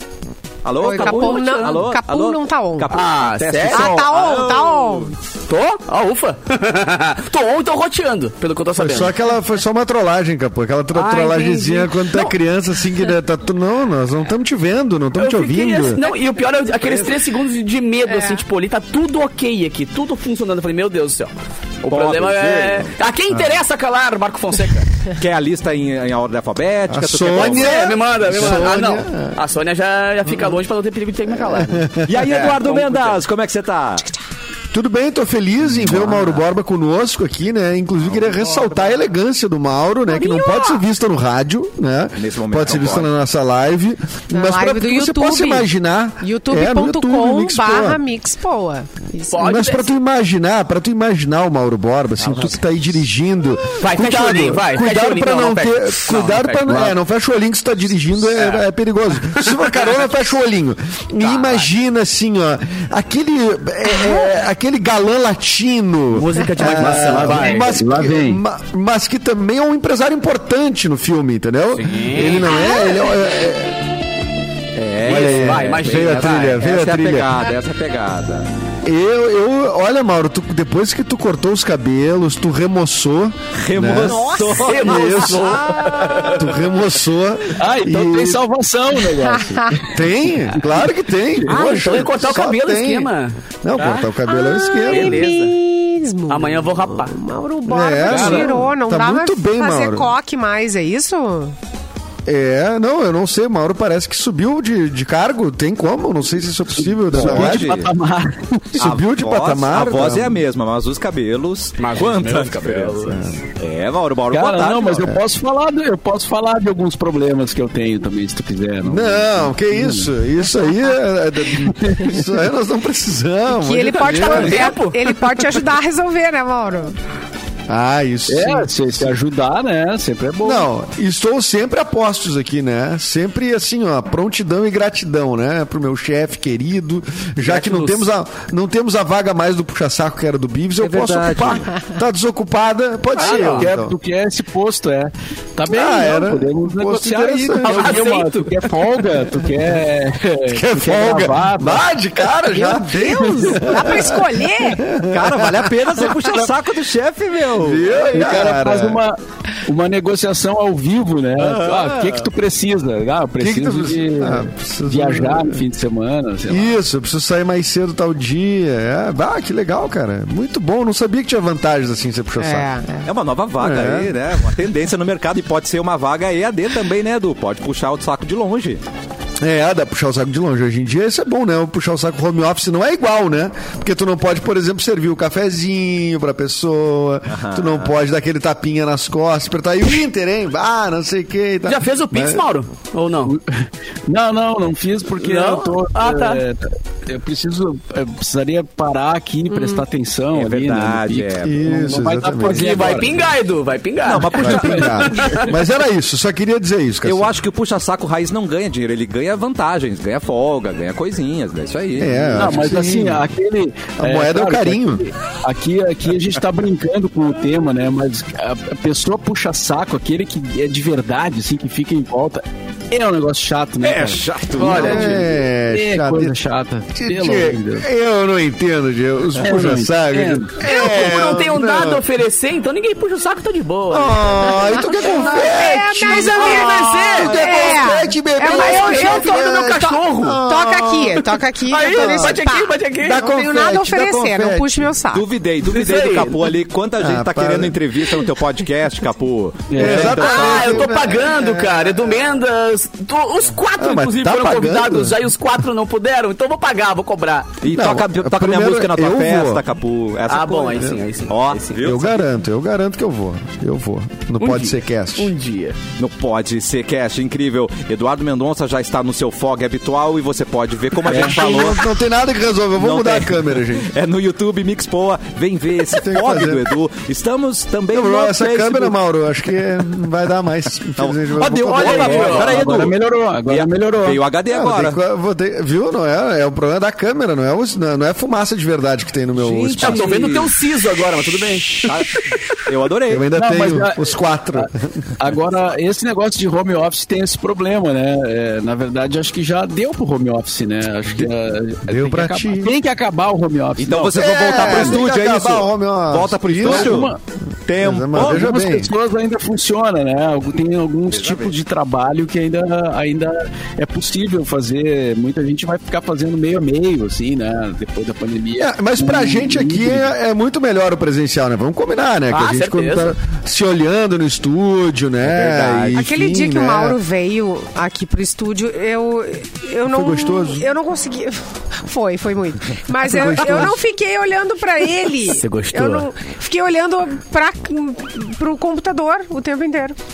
Alô, Oi, Capu não- Alô? Capu Alô? não tá on. Capu, Ah, teste sério? Ah, tá on, Alô? tá on. Tô? Ah, ufa. tô on e tô roteando, pelo que eu tô Foi sabendo. só aquela, foi só uma trollagem, capô. Aquela tro Ah, trollagemzinha entendi. quando tu é Não. criança, assim, que tá tu, não, nós não estamos te vendo, não estamos te ouvindo. assim- não, e o pior é aqueles três segundos de medo, assim, tipo, ali tá tudo ok aqui, tudo funcionando. Eu falei, meu Deus do céu. O problema é. A quem interessa calar, Marco Fonseca? Quer a lista em, em ordem alfabética? A quer Sônia-? É, me manda, me manda. Ah, Sônia. não. A Sônia já, já fica longe pra não ter perigo de ter que me calar. E aí, É, Eduardo vamos Mendas, como é que você tá? Tudo bem, tô feliz em ver o Mauro Borba conosco aqui, né? Inclusive, queria ressaltar a elegância do Mauro, né? Que não pode ser vista no rádio, né? Nesse momento Pode ser não vista pode. na nossa live. Na mas do que você possa imaginar. é, no YouTube, youtube.com Mix Poa. barra mixpoa. Mas descer. tu imaginar, pra tu imaginar o Mauro Borba, assim, tu que tá aí dirigindo. Vai, fecha o olhinho, vai, Cuidado olhinho. pra Não, não, não ter. Não, cuidado não pra fecha. não. É, não fecha o olhinho que você tá dirigindo, é, é perigoso. Se for carona, fecha o olhinho. E imagina assim, ó, aquele. É, é, aquele galã latino. Música de é, motivação, lá vai, mas, lá que, vem. ma- mas que também é um empresário importante no filme, entendeu? Ele não é. Ele é, é- É, Olha aí, vai, imagina, veio a vai. trilha, veio essa a é a trilha. pegada, essa é a pegada. Eu, eu, olha, Mauro, tu- depois que tu cortou os cabelos, tu remoçou. Remoçou. Isso. tu remoçou. Ah, então e- tem salvação o negócio. Tem? Claro que tem. Ah, Poxa, então é cortar o cabelo, tem. esquema. Não, cortar o cabelo é o esquema. Beleza. Mesmo. Amanhã eu vou rapar. Mauro Borba É, tirou, não tá dá muito pra bem, fazer Mauro. coque mais, é isso? É, não, eu não sei. Mauro parece que subiu de, de cargo. Tem como? Não sei se isso é possível. Pode. rádio. Patamar. Subiu A de voz- patamar. A voz tá? é a mesma, mas os cabelos. Mas Quantas os cabelos. É, Mauro, Mauro, boa Cara, tarde, não, mas eu Mauro. posso falar, de- eu posso falar de alguns problemas que eu tenho também, se tu quiser. Não, Não, que isso? Isso aí é, é- Isso aí nós não precisamos. Que ele pode, Brincadeira. tempo. ele pode te ajudar a resolver, né, Mauro? Ah, isso. É, se, se ajudar, né? Sempre é bom. Não, estou sempre a postos aqui, né? Sempre assim, ó, prontidão e gratidão, né? Pro meu chefe querido. Já que não temos, a, não temos a vaga mais do puxa-saco que era do Bibs, eu posso verdade. ocupar. Tá desocupada? Pode Ah, ser. tu, quer, então. tu quer esse posto, é. Tá bem, Ah, não, era podemos negociar aí. qualquer uma. Aceito. Tu quer folga, tu quer... Quer folga? gravar, Vá de cara já. Deus, dá pra escolher? Cara, vale a pena você puxar saco do chefe, meu. Viu, O cara faz uma, uma negociação ao vivo, né? Ah, o que que tu precisa? Ah, eu que que preciso tu- de Ah, preciso- viajar no fim de semana, sei lá. Isso, eu preciso sair mais cedo tal dia. É, ah, que legal, cara. Muito bom. Não sabia que tinha vantagens assim, você puxa saco. É, é. É uma nova vaga É. aí, né? Uma tendência no mercado e pode ser uma vaga EAD também, né, Edu? Pode puxar o saco de longe. É, dá pra puxar o saco de longe. Hoje em dia isso é bom, né? O puxar o saco home office não é igual, né? Porque tu não pode, por exemplo, servir o cafezinho pra pessoa, tu não pode dar aquele tapinha nas costas, apertar aí o Inter, hein? Ah, não sei o que tal. Já fez o Pix, Mas- Mauro? Ou não? Não, não, não fiz porque Não? eu tô. Ah, tá. é, eu preciso. Eu precisaria parar aqui e prestar atenção É ali, verdade, né? no Pix. é. Isso, não vai dar Porque vai pingar, Edu, vai pingar. Não, mas puxa, Vai pingar. Mas era isso, só queria dizer isso, eu acho que o puxa-saco raiz não ganha dinheiro, ele ganha vantagens, ganha folga, ganha coisinhas, é isso aí. É, Não, mas que assim, sim. aquele. A moeda é o claro que carinho. Aqui, aqui a gente tá brincando com o tema, né? Mas a, a pessoa puxa saco, aquele que é de verdade, assim, que fica em volta. É um negócio chato, né? É cara? chato. Olha, É, é chato. coisa chata. Tchê, Pelo amor de Deus. eu não entendo, Diego. Os Eu puxa não saco. entendo. Eu, como não tenho não. nada a oferecer, então ninguém puxa o saco, tô de boa. Ah, e tu quer confete? mas eu ia vencer. Tu quer É. confete, bebê? É, mas eu- eu tô no meu cachorro. Toca aqui, toca aqui. Aí, bate aqui, bate aqui. Não tenho nada a oferecer, não puxe meu saco. Duvidei, duvidei do aí. Capu ali. Quanta gente Ah, tá querendo entrevista no teu podcast, Capu? É, exatamente. Ah, eu tô pagando, cara. Edu Mendas, convidados. Os quatro, Ah, inclusive, tá foram pagando? convidados. Aí os quatro não puderam. Então eu vou pagar, vou cobrar. E Não, toca, toca minha música na tua eu festa, vou. Capu. Essa Ah, bom, coisa. aí sim, aí sim, Ó, aí sim. viu? Eu garanto, eu garanto que eu vou. Eu vou. Não pode dia. ser cast. Um dia. No Pode Ser Cast, incrível. Eduardo Mendonça já está no seu fog habitual e você pode ver como a gente falou. Não, não tem nada que resolve. Eu vou Não mudar tem. a câmera, gente. É no YouTube Mix Poa. Vem ver esse fog do Edu. Estamos também Não, no essa Facebook. câmera, Mauro, acho que não vai dar mais. Infelizmente, eu Ó, vou deu- olha aí, É, ó. Agora melhorou, agora melhorou. Veio o HD É, vou ter agora. vou ter- viu? Não é, é o problema da câmera, não é, o- não é fumaça de verdade que tem no meu Gente, espaço. Eu tô vendo o teu siso agora, mas tudo bem. Tá? Eu adorei. Eu ainda Não, tenho mas, os quatro. Agora, esse negócio de home office tem esse problema, né? É, na verdade, acho que já deu pro home office, né? Acho que é, tem que pra acabar- ti. Tem que acabar o home office. Então Não, vocês vão É, voltar pro tem estúdio, é isso? acabar o home office. Volta pro Isso. estúdio? Alguma- Tempo. Mas veja algumas bem. pessoas ainda funciona, né? Tem alguns tipos de trabalho que ainda, ainda é possível fazer. Muita gente vai ficar fazendo meio a meio, assim, né? Depois da pandemia. É, mas pra Um gente aqui é, é muito melhor o presencial, né? Vamos combinar, né? Que Ah, a gente quando tá se olhando no estúdio, né? verdade. E, Aquele enfim, dia que o né? Mauro veio aqui pro estúdio, eu, eu não. gostoso? Eu não consegui. Foi, foi muito. Mas Foi eu, gostoso. eu não fiquei olhando pra ele. Você gostou? Eu não. Fiquei olhando pra, pro computador o tempo inteiro.